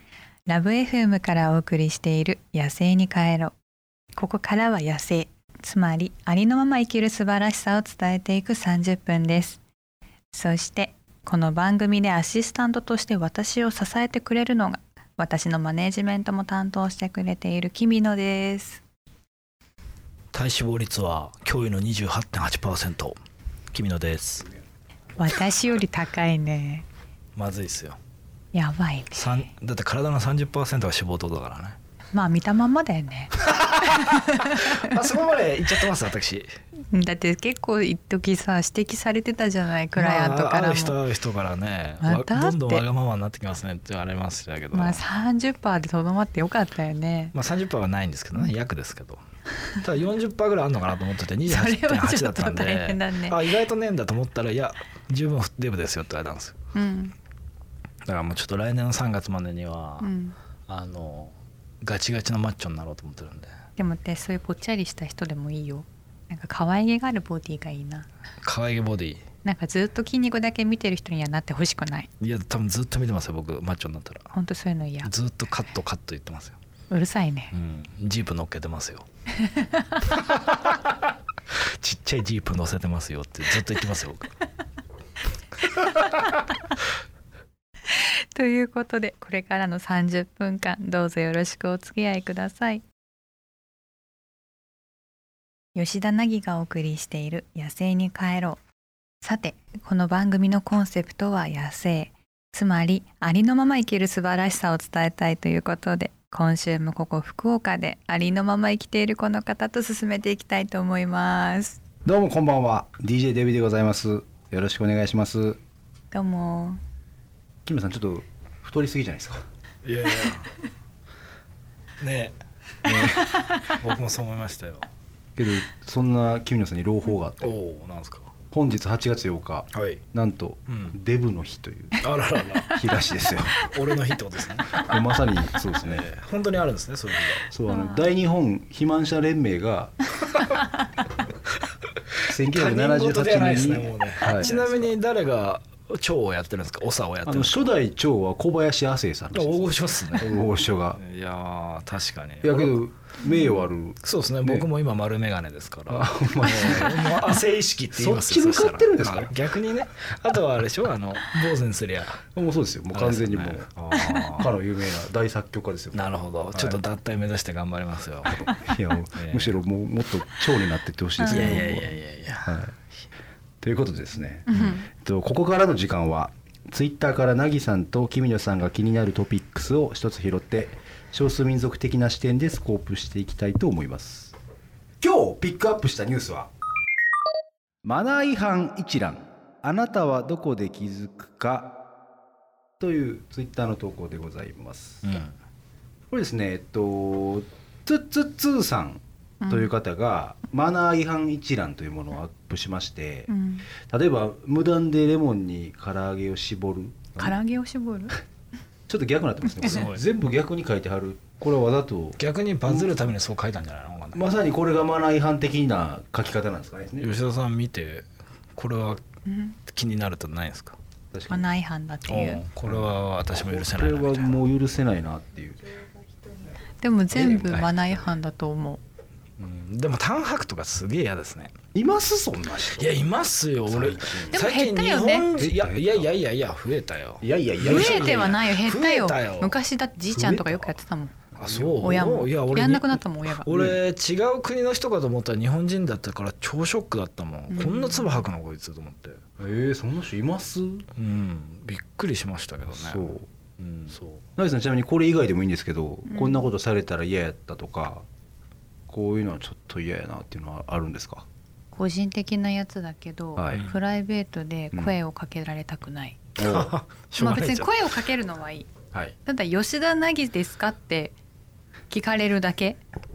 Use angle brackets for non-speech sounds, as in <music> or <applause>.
ラブ FM からお送りしている野生に帰ろうここからは野生つまりありのまま生きる素晴らしさを伝えていく30分ですそしてこの番組でアシスタントとして私を支えてくれるのが私のマネージメントも担当してくれているキミノです体脂肪率は驚異の28.8%君のです <laughs> 私より高いねまずいっすよやばいねさんだって体の30%が脂肪糖だからねまあ見たまんまだよねあそこまでいっちゃってます私だって結構一時さ指摘されてたじゃないクライアントかまあ、あらる人もある人からね、まわたどんどんってわがままになってきますねって言われましたけど、ままああ、 30%でとどまってよかったよね30%はないんですけどね約ですけどただ40%ぐらいあるのかなと思ってて <laughs> それは28.8ちだょっったとんで大変だねあ意外とねえんだと思ったらいや十分デブですよって言われたんですようんだからもうちょっと来年の3月までには、うんあのガチガチのマッチョになろうと思ってるんででもってそういうぽっちゃりした人でもいいよなんか可愛げがあるボディがいいな可愛げボディなんかずっと筋肉だけ見てる人にはなってほしくないいや多分ずっと見てますよ僕マッチョになったらほんとそういうの嫌ずっとカットカット言ってますよ、うるさいねうん、ジープ乗っけてますよちっちゃいジープ乗せてますよってずっと言ってますよ僕ということでこれからの30分間どうぞよろしくお付き合いください吉田凪がお送りしている「野生に帰ろう」さてこの番組のコンセプトは「野生」つまりありのまま生きる素晴らしさを伝えたいということで今週もここ福岡でありのまま生きているこの方と進めていきたいと思いますどうもこんばんは DJ デビでございますよろしくお願いしますどうもキムさんちょっと太りすぎじゃないですかいやいやねえ <laughs> 僕もそう思いましたよけどそんなキムニョさんに朗報があっおておなんですか本日8月8日はいなんと、うんデブの日というあらら <laughs> ら日らしいです <laughs> よ俺の日ってことですね、でまさにそうですねえー本当にあるんですねそういうそうあの大日本肥満者連盟 <laughs> が日が他人事じゃ1978ないで年すにねもうね、はいちなみに誰が腸をやってるんですか長をやってあるんのですか初代長は小林亜生さんらしい大で御所っすねす大御所が <laughs> いやー確かにいやけど名誉ある、そうですねね僕も今丸眼鏡ですから、あほんまにもう汗意識って言います <laughs> そっち向かってるんですかそしたら逆にねあとはあれでしょあの坊主にすりゃもうそうですよもう完全にもう、あれですよねあーかの有名な大作曲家ですよなるほどちょっと脱退目指して頑張りますよ、いやもうええむしろもうもっと蝶になってってほしいですい、ねやい僕やはやいいやいやはい、ということでですね、うんえっとここからの時間はツイッターからなぎさんときみのさんが気になるトピックスを一つ拾って少数民族的な視点でスコープしていきたいと思います今日ピックアップしたニュースはマナー違反一覧あなたはどこで気づくかというツイッターの投稿でございます、うんこれですね、えっと、つっつっつーさんという方が、マナー違反一覧というものをアップしまして、うん例えば無断でレモンに唐揚げを絞る唐揚げを絞るちょっと逆になってますねすこごれい全部逆に書いてはるこれはわざと逆にバズるためにそう書いたんじゃないのわかんないまさにこれがマナー違反的な書き方なんですかね吉田さん見てこれはうん気になるとないですか確マかにナー違反だっていうおうこれは私も許せこないれなみはたいな、もう許せないなっていうでも全部マナー違反だと思ううん、でも短白とかすげえ嫌ですねいますそんな人いやいますよ俺近最近最でも減ったよね日本人いやいやいやいやいや増えたよいやいやいや増えてはないよ減ったよ増えたよ昔だってじいちゃんとかよくやってたもんあそう親もいや俺やんなくなったもん親が俺違う国の人かと思ったら日本人だったから超ショックだったもん、うんこんな唾吐くのこいつと思ってえー、そんな人います、うんびっくりしましたけどねそううん、そうナギさんちなみにこれ以外でもいいんですけど、うんこんなことされたら嫌やったとかこういうのはちょっと嫌やなっていうのはあるんですか個人的なやつだけど、はいプライベートで声をかけられたくない、 <laughs> しょうまあがな別いにじゃん、声をかけるのはいいはい、ただ吉田凪ですかって聞かれるだけ